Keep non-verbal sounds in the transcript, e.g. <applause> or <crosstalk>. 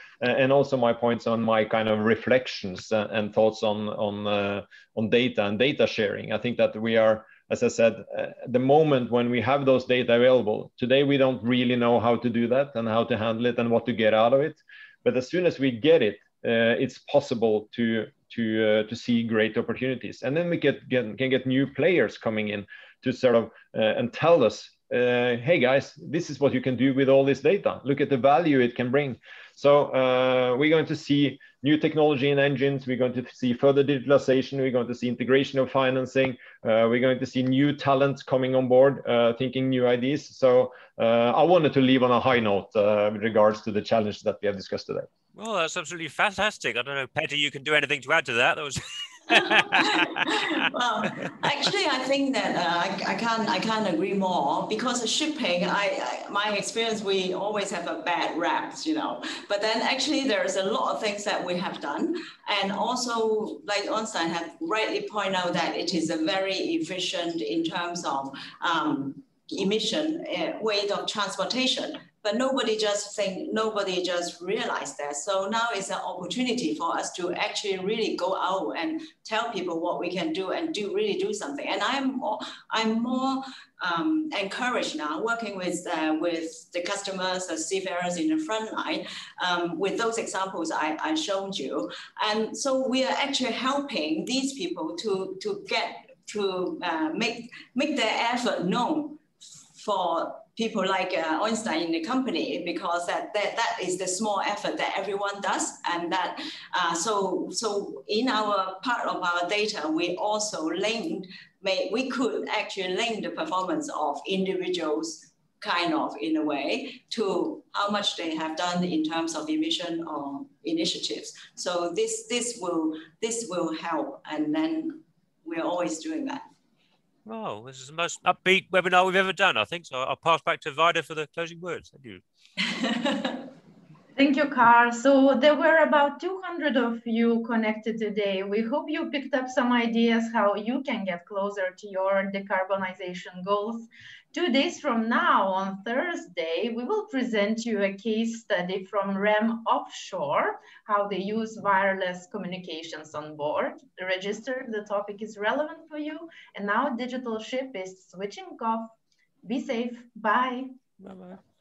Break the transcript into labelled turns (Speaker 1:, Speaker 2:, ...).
Speaker 1: and also my points on my kind of reflections and thoughts on on uh, on data and data sharing. I think that we are, as I said, uh, the moment when we have those data available. Today we don't really know how to do that and how to handle it and what to get out of it. But as soon as we get it, uh, it's possible to to uh, to see great opportunities, and then we get, get can get new players coming in to sort of uh, and tell us, hey guys, this is what you can do with all this data. Look at the value it can bring. So uh, we're going to see new technology in engines. We're going to see further digitalization. We're going to see integration of financing. Uh, we're going to see new talent coming on board, uh, thinking new ideas. So uh, I wanted to leave on a high note uh, with regards to the challenge that we have discussed today.
Speaker 2: Well, that's absolutely fantastic. I don't know, Petty, you can do anything to add to that. That was. <laughs> <laughs> <laughs>
Speaker 3: actually, I think that uh, I, I can't I can't agree more because shipping. I, I, my experience, we always have a bad rap, you know. But then actually, there's a lot of things that we have done, and also like Øistein have rightly pointed out that it is a very efficient in terms of um, emission uh, weight of transportation but nobody just think, nobody just realized that. So now it's an opportunity for us to actually really go out and tell people what we can do and do really do something. And I'm more, I'm more um, encouraged now working with uh, with the customers, the seafarers in the front line, um, with those examples I, I showed you. And so we are actually helping these people to to get to uh, make make their effort known for people like uh, Øistein in the company because that, that that is the small effort that everyone does and that uh, so so in our part of our data we also linked may, we could actually link the performance of individuals kind of in a way to how much they have done in terms of emission or initiatives. So this this will this will help and then we're always doing that
Speaker 2: Oh, this is the most upbeat webinar we've ever done, I think. So I'll pass back to Vida for the closing words. Thank you. <laughs>
Speaker 4: Thank you, Karl. So there were about 200 of you connected today. We hope you picked up some ideas how you can get closer to your decarbonization goals. Two days from now, on Thursday, we will present you a case study from REM Offshore, how they use wireless communications on board. Register if the topic is relevant for you. And now Digital Ship is switching off. Be safe. Bye.
Speaker 2: Bye-bye.